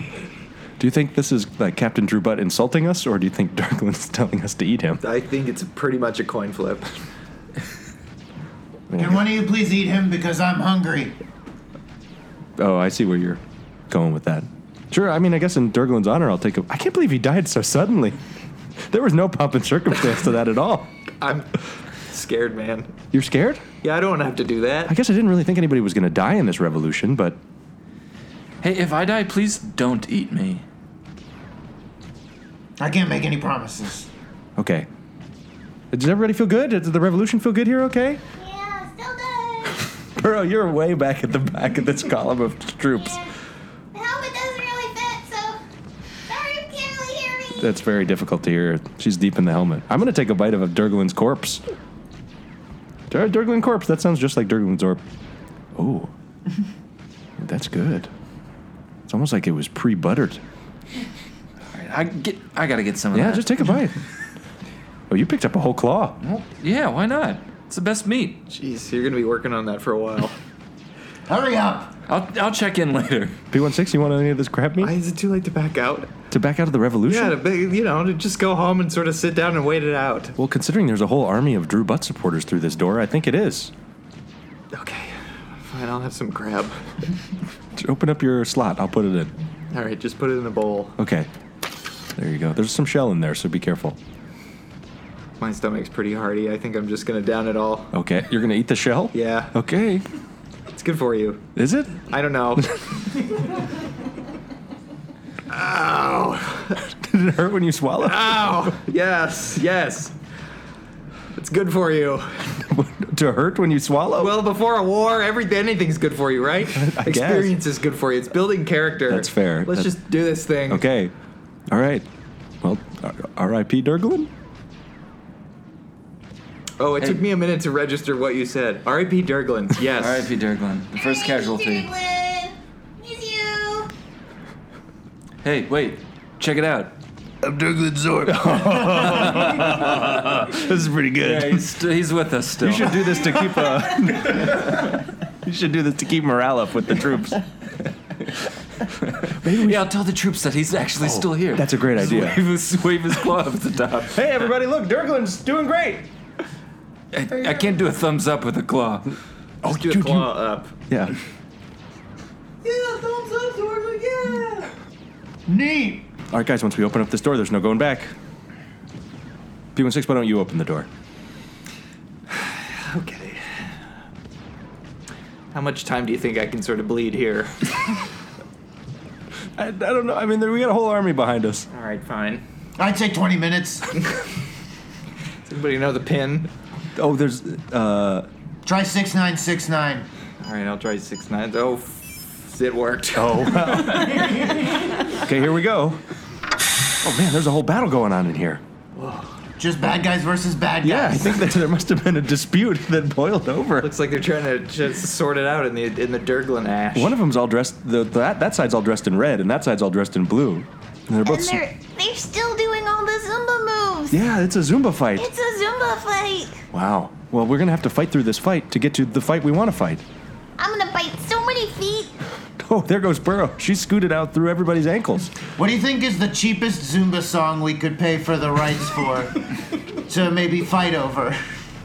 Do you think this is like Captain Drew Butt insulting us, or do you think Durglin's telling us to eat him? I think it's pretty much a coin flip. Can one of you please eat him because I'm hungry? Oh, I see where you're going with that. Sure, I mean, I guess in Durglin's honor, I'll take a. I can't believe he died so suddenly. There was no pomp and circumstance to that at all. I'm scared, man. You're scared? Yeah, I don't want to have to do I that. guess I didn't really think anybody was going to die in this revolution, but Hey, if I die, please don't eat me. I can't make any promises. okay. Does everybody feel good? Did the revolution feel good here? Okay. Yeah, still good. Burrow, you're way back at the back of this column of troops. The helmet doesn't really fit, so sorry if you can't really hear me. That's very difficult to hear. She's deep in the helmet. I'm gonna take a bite of a Durglin's corpse. Dur- Durglin corpse. That sounds just like Durglin's orb. Oh, that's good. It's almost like it was pre-buttered. All right, I get. I gotta get some of Yeah, that. just take a bite. Oh, you picked up a whole claw. yeah, why not? It's the best meat. Jeez, you're gonna be working on that for a while. Hurry up! I'll I'll check in later. P16, you want any of this crab meat Why is it too late to back out? to back out of the revolution? Yeah, to, ba- you know, to just go home and sort of sit down and wait it out. Well, considering there's a whole army of Drew Butt supporters through this door, I think it is. Okay, fine. I'll have some crab. Open up your slot. I'll put it in. All right, just put it in a bowl. Okay. There you go. There's some shell in there, so be careful. My stomach's pretty hearty. I think I'm just gonna down it all. Okay. You're going to eat the shell? Yeah, Okay. it's good for you. Is it? I don't know. Did it hurt when you swallowed? Ow! Yes, yes. It's good for you. to hurt when you swallow? Well, before a war, everything anything's good for you, right? guess. Experience is good for you. It's building character. That's fair. Let's That's- just do this thing. okay. All right. Well, uh, R- RIP Durglin? Oh, it took me a minute to register what you said. R.I.P. Durglin. Yes. All right, P. Durglin, the first Hey, casualty. Peter Glynn, It's you. Hey, wait, check it out. I'm Durglin Zorb. This is pretty good. Yeah, he's, st- he's with us still. do this to keep uh, You should do this to keep morale up with the troops. yeah, I'll tell the troops that he's actually still here. Oh, That's a great Just idea. Wave his, wave his claw up the top. Hey everybody, look, Durglin's doing great. I, I can't do a thumbs up with a claw. Oh, do a dude, you- claw up. Yeah. Neat! All right, guys, once we open up this door, there's no going back. P16, why don't you open the door? Okay. How much time do you think I can sort of bleed here? I, I don't know. I mean, there, we got a whole army behind us. All right, fine. I'd say 20 minutes. Does anybody know the pin? Oh, there's. Uh, Try 6969. All right, I'll try six nines. Oh, f- it worked. Oh, okay, here we go. Oh man, there's a whole battle going on in here. Just bad guys versus bad guys. Yeah, I think that there must have been a dispute that boiled over. Looks like they're trying to just sort it out in the in the Durglin ash. One of them's all dressed. The, that that side's all dressed in red, and that side's all dressed in blue. And they're and both. s- they're they're still doing all the Zumba moves. yeah, it's a Zumba fight. It's a Zumba fight. Wow. Well, we're gonna have to fight through this fight to get to the fight we want to fight. I'm gonna bite so many feet. Oh, there goes Burrow. She scooted out through everybody's ankles. What do you think is the cheapest Zumba song we could pay for the rights for to maybe fight over?